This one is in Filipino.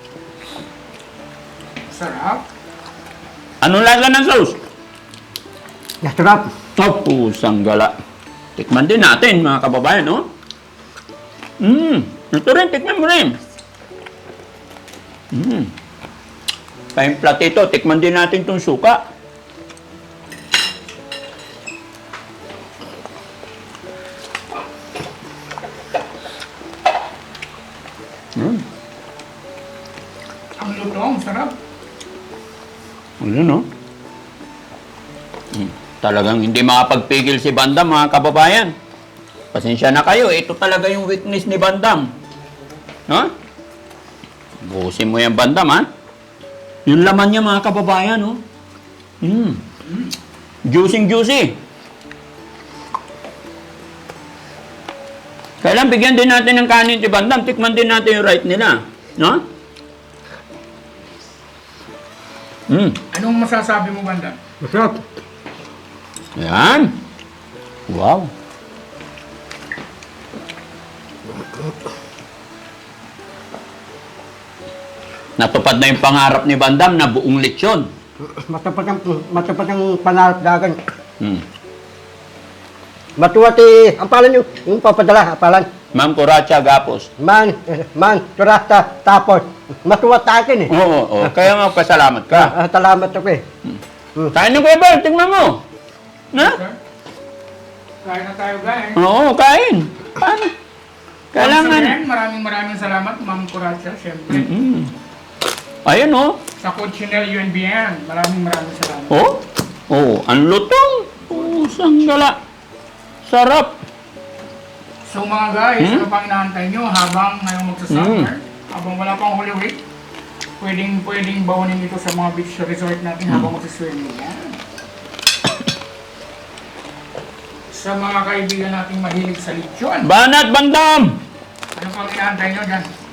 Sarap. Anong lasa ng sauce? Nasarap. Tapusang gala. Tikman din natin, mga kababayan, no? Mmm. Ito rin, tikman mo rin. Mmm. Tayong platito, tikman din natin itong suka. Mm. Ang lutong, sarap. Ano, no? Mm. Talagang hindi makapagpigil si Bandam, mga kababayan. Pasensya na kayo, ito talaga yung weakness ni Bandam. No? Buhusin mo yung Bandam, ha? Yung laman niya, mga kababayan, no? Mm. Juicing juicy. Kailan bigyan din natin ng kanin si Bandam, tikman din natin yung right nila. No? Mm. Anong masasabi mo, Banda? Masarap. Yan. Wow. Natupad na yung pangarap ni Bandam na buong lechon. Matapat ang, matapat ang pangarap dagan. Hmm. Matuwat eh, ang palan yung, yung papadala, ang palan. Ma'am Coracha Gapos. Man, man, turasta, tapos. Matuwat sa akin eh. Oo, oo. Kaya nga pasalamat ka. Ah, salamat ako eh. Kain ng kuya Bert, tingnan mo. Na? Kain na tayo, guys. Oo, kain. Paano? Kailangan. Maraming maraming salamat, Ma'am Coracha, syempre. Mm. Ayun, oh. Sa Cochinel UNBN, maraming maraming salamat. Oh. Oh, ang lutong. Oh, sanggala. Sarap. So mga guys, Hmm? ano pang inaantay nyo habang ngayong magsa-summer, habang wala pang Holy Week, pwedeng, pwedeng bawanin ito sa mga beach resort natin habang magsiswimming. Yan. Sa mga kaibigan nating mahilig sa lechon, Banat Bandam! ano pang inaantay nyo dyan?